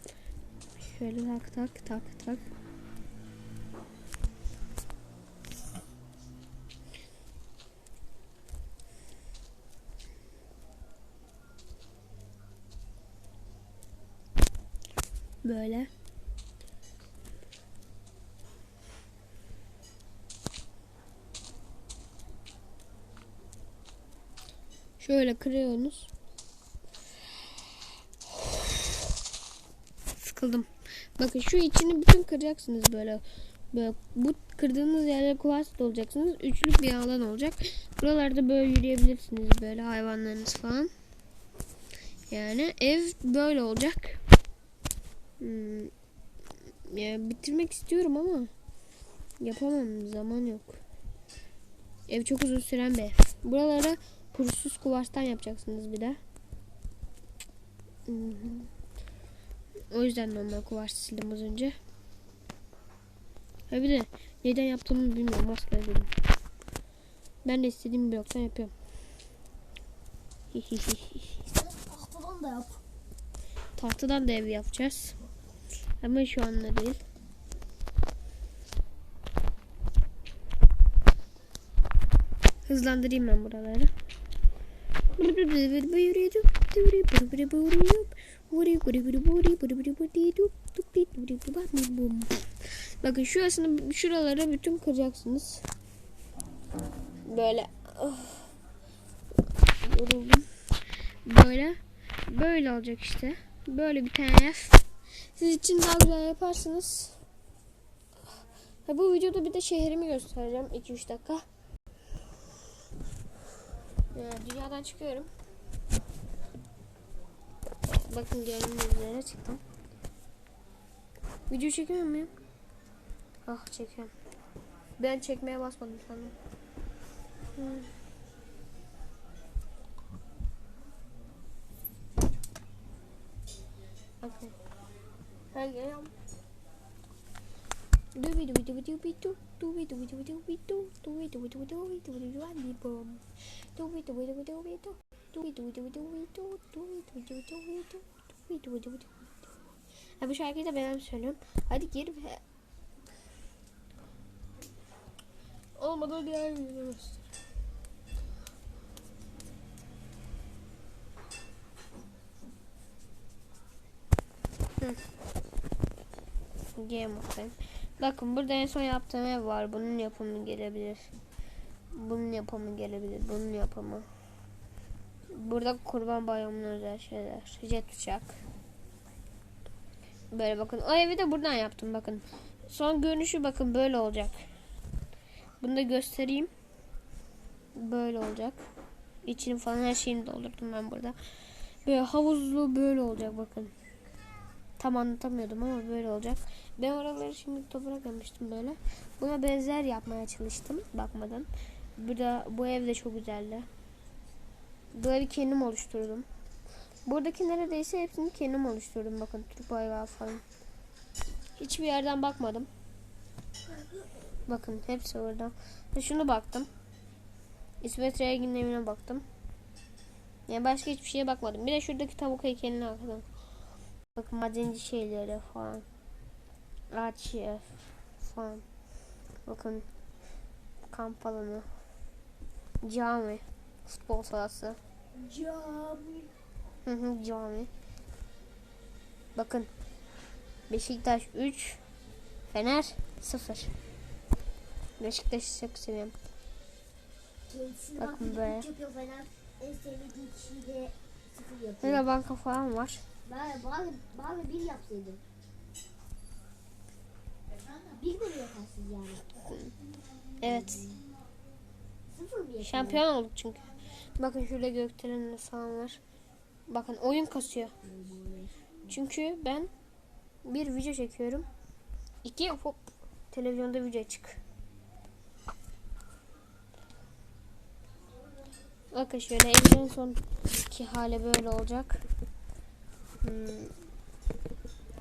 Şöyle tak tak tak tak. Böyle. Şöyle kırıyorsunuz. Sıkıldım. Bakın şu içini bütün kıracaksınız böyle. Böyle bu kırdığınız yerlere kuvars dolacaksınız. Üçlük bir alan olacak. Buralarda böyle yürüyebilirsiniz böyle hayvanlarınız falan. Yani ev böyle olacak. Hmm. Yani bitirmek istiyorum ama yapamam. Zaman yok. Ev çok uzun süren bir ev. Buralara pürüzsüz kuvarstan yapacaksınız bir de. Hı hı. O yüzden normal kuvars sildim az önce. Ha bir de neden yaptığımı bilmiyorum. Asla dedim. Ben de istediğim bloktan yapıyorum. Tahtadan da yap. Tahtadan da ev yapacağız. Ama şu anda değil. Hızlandırayım ben buraları. Bakın şurasını şuraları bütün kıracaksınız. Böyle. Ah. Böyle böyle olacak işte. Böyle bir tane siz için daha güzel yaparsınız. Ha, bu videoda bir de şehrimi göstereceğim 2-3 dakika. Ee, dünyadan çıkıyorum. Bakın gördüğünüz üzere çıktım. Video çekiyor muyum? Ah çekiyorum. Ben çekmeye basmadım sanırım. Hmm. Okay. Hadi Dubi dubi dubi dubi du dubi dubi dubi dubi du dubi dubi dubi dubi dubi dubi dubi bum dubi dubi dubi dubi du dubi dubi dubi dubi du dubi dubi dubi dubi du dubi dubi dubi dubi Ha bu şarkıyı da ben söylüyorum. Hadi gir ve olmadı diğer videoyu göster. Hı. Game bakayım. Bakın burada en son yaptığım ev var. Bunun yapımı gelebilir. Bunun yapımı gelebilir. Bunun yapımı. Burada kurban bayramına özel şeyler. Jet uçak. Böyle bakın. O evi de buradan yaptım bakın. Son görünüşü bakın böyle olacak. Bunu da göstereyim. Böyle olacak. İçini falan her şeyini doldurdum ben burada. Böyle havuzlu böyle olacak bakın. Tam anlatamıyordum ama böyle olacak. Ben oraları şimdi toprak yapmıştım böyle. Buna benzer yapmaya çalıştım bakmadan. Burada bu ev de çok güzeldi. Bu kendim oluşturdum. Buradaki neredeyse hepsini kendim oluşturdum. Bakın Türk bayrağı falan. Hiçbir yerden bakmadım. Bakın hepsi orada. Ve şunu baktım. İsmet Reagan'ın evine baktım. Yani başka hiçbir şeye bakmadım. Bir de şuradaki tavuk heykeline baktım. Bakın madenci şeyleri falan. Ağaç falan. Bakın kamp alanı. Cami. Futbol sahası. Cami. Hı hı cami. Bakın. Beşiktaş 3. Fener 0. Beşiktaş'ı çok seviyorum. Kendisini Bakın bak böyle. yapıyor falan. En sevmediği sıfır yapıyor. Burada banka falan var. Ben bari, bari bir yapsaydım. Bir mi yetersiz yani? Evet. Sıfır mı yeter? Şampiyon olduk çünkü. Bakın şurada gökdelenler falan var. Bakın oyun kasıyor. Çünkü ben bir video çekiyorum. İki hop televizyonda video çık. Bakın şöyle evin son ki hali böyle olacak. Hmm.